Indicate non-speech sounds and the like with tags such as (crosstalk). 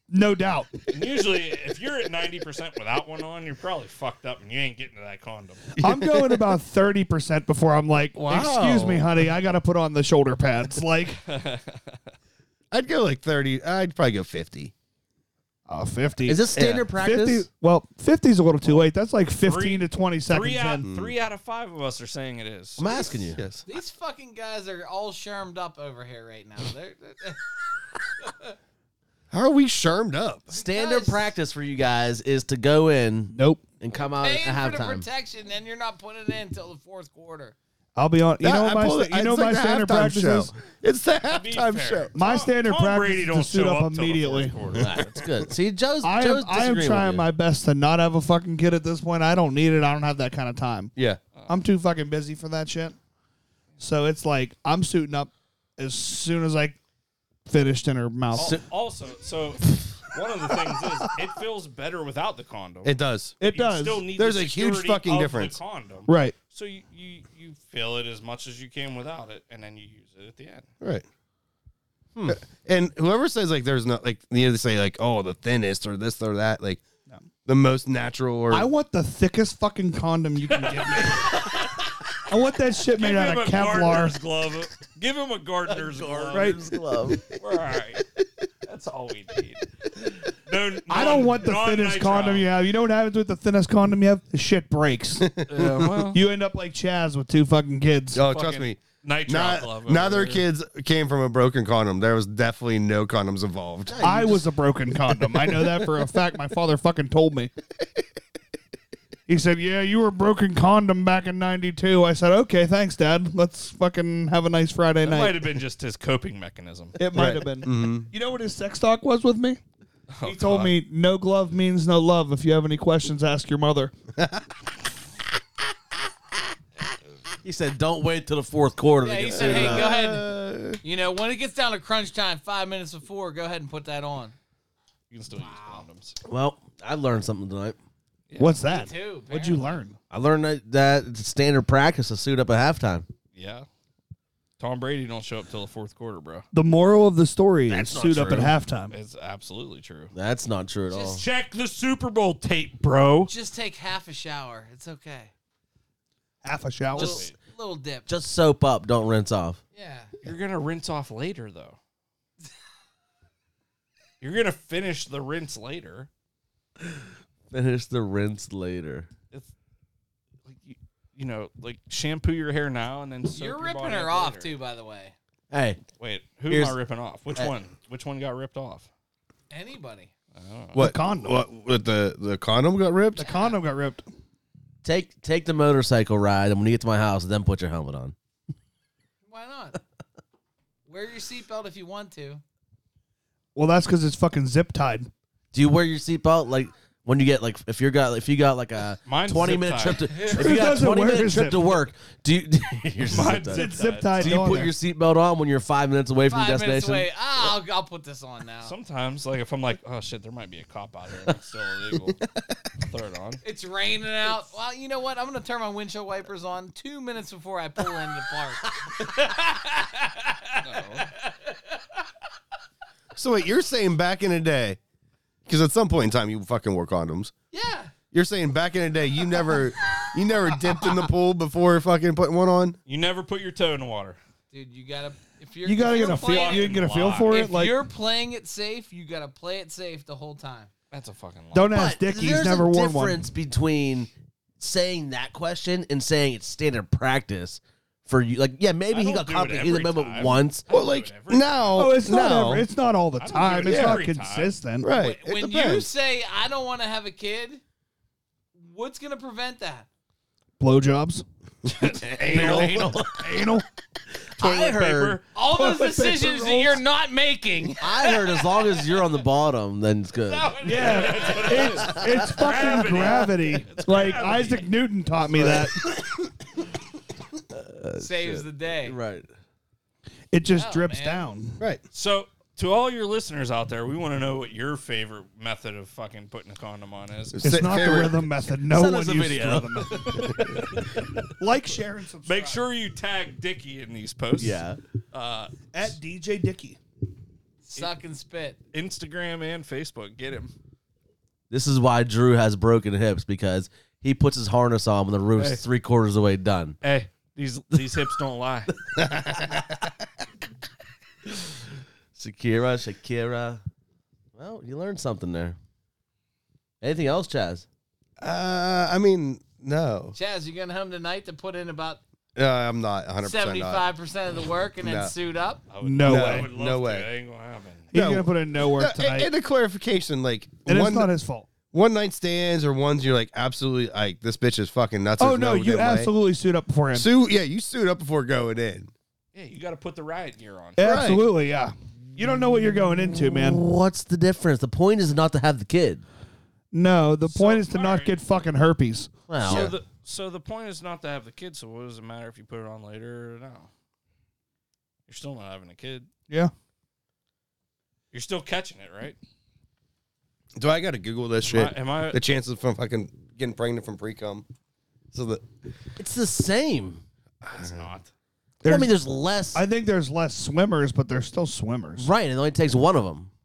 No doubt. And usually, if you're at ninety percent without one on, you're probably fucked up, and you ain't getting to that condom. I'm going about thirty percent before I'm like, Wow. excuse me, honey, I got to put on the shoulder pads. Like, I'd go like 30. I'd probably go 50. uh, fifty. Is this standard practice? 50, well, 50's a little too late. That's like 15 to 20 seconds Three out, in. three out of five of us are saying it is. I'm asking you. Yes. These fucking guys are all shermed up over here right now. They're, they're- How are we shermed up? Standard Because- practice for you guys is to go in Nope. and come out (laughs) at paying for the halftime. protection, and you're not putting it in until the fourth quarter. I'll be on. You Nah, know I what my, pulled it- sta- you it's know like my the standard halftime practice show. is? It's the be halftime fair. show. My standard Tom practice Brady is don't to suit show up up till the immediately. fourth quarter. All right, That's good. See, Joe's, I am, Joe's I am disagreeing with trying you. my best to not have a fucking kid at this point. I don't need it. I don't have that kind of time. Yeah. I'm too fucking busy for that shit. So it's like I'm suiting up as soon as I finished in her mouth. Al- also, so one of the things is it feels better without the condom. It does. it You does. Still need There's the a huge security fucking of the difference. condom. right. So you, you you feel it as much as you can without it, and then you use it at the end. Right. Uh, And whoever says like there's not like you know, they say like oh the thinnest or this or that like the most natural or I want the thickest fucking condom you can give me. I want that shit made out of Kevlar. gardener's glove. Give him a gardener's glove. Right. We're all right. That's all we (laughs) need. No, I don't want the thinnest condom you have. You know what happens with the thinnest condom you have? The shit breaks. you end up like Chaz with two fucking kids. oh trust me Nitrile not, glove. over neither there. kids came from a broken condom there was definitely no condoms involved I was a broken condom. I know that for a fact. My father fucking told me. He said, "Yeah, you were a broken condom back in '92." I said, "Okay, thanks, Dad. Let's fucking have a nice Friday That night." might have been just his coping mechanism. It might have been. You know what his sex talk was with (laughs) me? Oh, he told God. me, "No glove means no love. If you have any questions, ask your mother." He said, "Don't wait till the fourth quarter." Yeah, to he get said, suited "Hey, up." go ahead. You know, when it gets down to crunch time, five minutes before, go ahead and put that on." You can still use condoms. Well, I learned something tonight. What's that? too, What'd you learn? I learned that, that it's standard practice to suit up at halftime. Yeah. Tom Brady don't show up till the fourth quarter, bro. The moral of the story is That's not suit up at true. halftime. It's absolutely true. That's not true at all. Just- Check the Super Bowl tape, bro. Just take half a shower. It's okay. Half a shower. Little, little dip. Just soap up, don't rinse off. yeah. You're gonna rinse off later, though. (laughs) You're gonna finish the rinse later. Finish the rinse later. It's like you, you know, like shampoo your hair now and then. Soap You're your ripping body her up off later. too, by the way. Hey, Wait, who Here's- am I ripping off? Which Uh, one? Which one got ripped off? Anybody. what condom. what, what the the condom got ripped The condom got ripped. take take the motorcycle ride, and when you get to my house, then put your helmet on. Why (laughs) not? Wear your seatbelt if you want to. Well, that's because it's fucking zip tied. Do you wear your seatbelt? Like When you get like, if you got, if you got like a Mine's twenty zip minute tie. trip (laughs) to, if It you got a doesn't twenty work minute as trip zip- to work, do you, (laughs) yours is (laughs) Mine's zip zip tied. It's zip tied. do you on put there. your seatbelt on when you're five minutes away from Five your minutes destination? away. Ah, I'll, I'll put this on now. Sometimes, like if I'm like, oh shit, there might be a cop out here, and it's still (laughs) illegal. Throw it on. It's raining out. Well, you know what? I'm gonna turn my windshield wipers on two minutes before I pull into the (laughs) park. So wait, you're saying back in the day, because at some point in time you fucking wore condoms. yeah. You're saying back in the day you never, you never dipped in the pool before fucking putting one on. You never put your toe in the water. Dude, you gotta if you're You gotta if get you're a feel. playing- You get a feel lie. for if it. Like, you're playing it safe, you gotta play it safe the whole time. That's a fucking lie. don't But ask Dick. He's there's never a worn one. difference between saying that question and saying it's standard practice for you. Like, yeah, I maybe he don't got do it complicated in the every moment time. once. Well, like every now, Oh, it's not. now, every- it's not all the I don't time. do it It's not every time. consistent. right. it when you depends. say I don't want to have a kid, what's gonna prevent that? Blowjobs. (laughs) anal, anal, Anal. I heard, paper. All those Toilet paper decisions that rolls. you're (laughs) not making. I heard, as long as you're on the bottom, then it's (laughs) good. Yeah, it's it's fucking gravity. like Isaac Newton taught me that. Saves the day. Right. It just Oh, drips man. down. So, to all your listeners out there, we want to know what your favorite method of fucking putting a condom on is. It's Sa- not favorite- the rhythm method. No Send one us a uses video. rhythm method. like, share, and subscribe. Make sure you tag Dicky in these posts. Yeah. Uh, at DJ Dicky. Suck and spit. Instagram and Facebook. Get him. This is why Drew has broken hips because he puts his harness on when the roof's Hey. three quarters away done. Hey, these these hips (laughs) don't lie. Shakira, Shakira. Well, you learned something there. Anything else, Chaz? uh, I mean, no, Chaz, you going home tonight to put in about uh, I'm not 100. percent seventy five percent of the work and then No. suit up? I No I way. would love No to. way. It ain't gonna happen. He's No. gonna put in no work tonight, And a clarification, like and it's one, not his fault. one night stands or ones you're like absolutely like this bitch is fucking nuts. Oh There's no, you damn way. absolutely suit up for him. Sue, yeah, you suit up before going in. Yeah, you got to put the riot gear on. absolutely, yeah. You don't know what you're going into, man. What's the difference? The point is not to have the kid. No, the point is to alright. not get fucking herpes. Oh. Well, So the so the point is not to have the kid. So what does it matter if you put it on later or now? You're still not having a kid. Yeah. You're still catching it, right? Do I got to Google this Am shit? I, am I- the chances from fucking getting pregnant from pre cum. So the it's the same. It's not. Well, I There's- mean, there's less. I think there's less swimmers, but there's still swimmers. right. It only takes one of them.